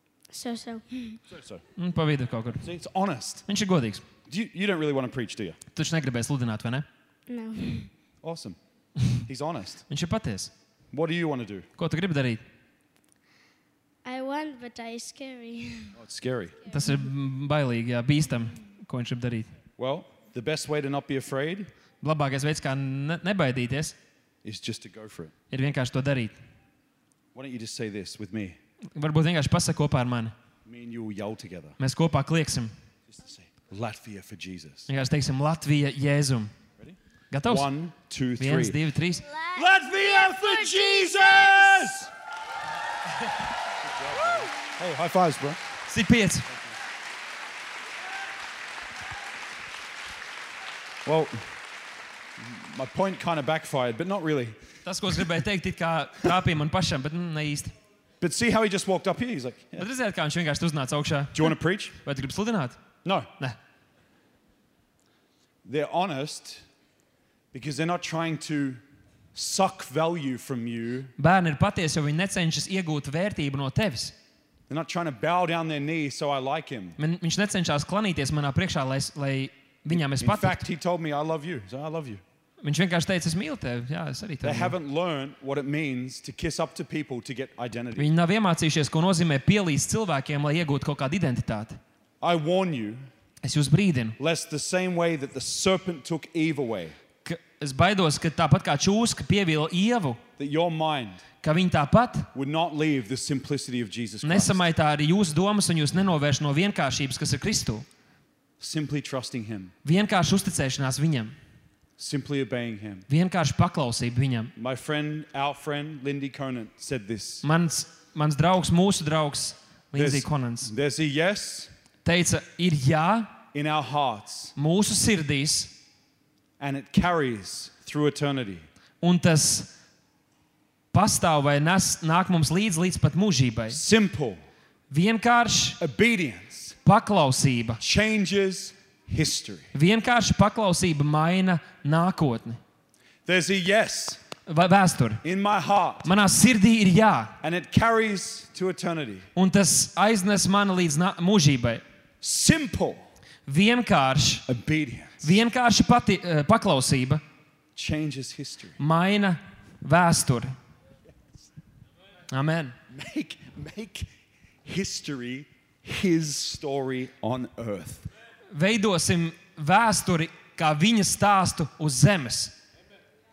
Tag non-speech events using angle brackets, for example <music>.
so so. So, so. Mm, pa vidu kaut kur. See, it's honest. Viņš ir godīgs. Do you, you don't really want to preach, do you? Tu taču negribēji sludināt, vai ne? No. Awesome. He's honest. Viņš ir patiesa. What do you want to do? Ko tu gribi darīt? I want, but I scary. Oh, it's scary. Tas ir mm, bailīgi, jā, bīstami, ko viņš grib darīt. Well, the best way to not be afraid Labākais veids, kā ne nebaidīties, is just to go for it. ir vienkārši to darīt. Why don't you just say this with me? Varbūt vienkārši pasaki kopā ar mani. Me and you will yell together. Mēs kopā klieksim. Just to say, Latvia for Jesus. Vienkārši teiksim, Latvija jēzum. Ready? Gatavs? One, two, Viens, three. divi, trīs. Latvia for Jesus! <laughs> Hey, high fives, bro. Sit pieci. Well, my point kind of backfired, but not really. Tas, ko es gribēju teikt, it kā trāpīja man pašam, bet mm, ne īsti. But see how he just walked up here? He's like, yeah. Bet redziet, kā viņš vienkārši uznāca augšā. Do you want to preach? Vai tu gribi sludināt? No. Nē, They're honest because they're not trying to suck value from you. bērni ir patiesi, jo viņi necenšas iegūt vērtību no tevis. They're not trying to bow down their knee so I like him. Man, viņš necenšas klanīties manā priekšā, lai, es- lai viņam es In patiktu. fact, he told me, I love you. So I love you. Viņš vienkārši teica, es mīlu tevi. Jā, es arī They tevi. mīlu." haven't learned what it means to kiss up to people to get identity. Viņi nav iemācījušies, ko nozīmē pielīst cilvēkiem, lai iegūtu kaut kādu identitāti. I warn you, Es jūs brīdinu, lest the same way that the serpent took Eve away, ka es baidos, ka tāpat kā čūska pievīla ievu, that your mind ka viņi tāpat would not leave the simplicity of Jesus Christ. nesamaitā arī jūsu domas un jūs nenovērš no vienkāršības, kas ir Kristū. Simply trusting him, Vienkārši uzticēšanās viņam, simply obeying him. vienkārši paklausība viņam. My friend, our friend, Lindy Conant said this. Mans, mans draugs, mūsu draugs Lindsay Konants there's a yes teica, ir jā in our hearts, mūsu sirdīs, and it carries through eternity. un tas pastāv vai nes, nāk mums līdzi līdz pat mūžībai. Simple Vienkārši obedience paklausība. changes history. Vienkārši paklausība maina nākotni, There's a yes va- vēsturi. in my heart, Manā sirdī ir jā, and it carries to eternity. un tas aiznes mani līdz nā- mūžībai. Simple Vienkārši, obedience vienkārši pati, eh, paklausība changes history. maina vēsturi. Amen. Make, make history his story on earth. Veidosim vēsturi kā viņa stāstu uz zemes.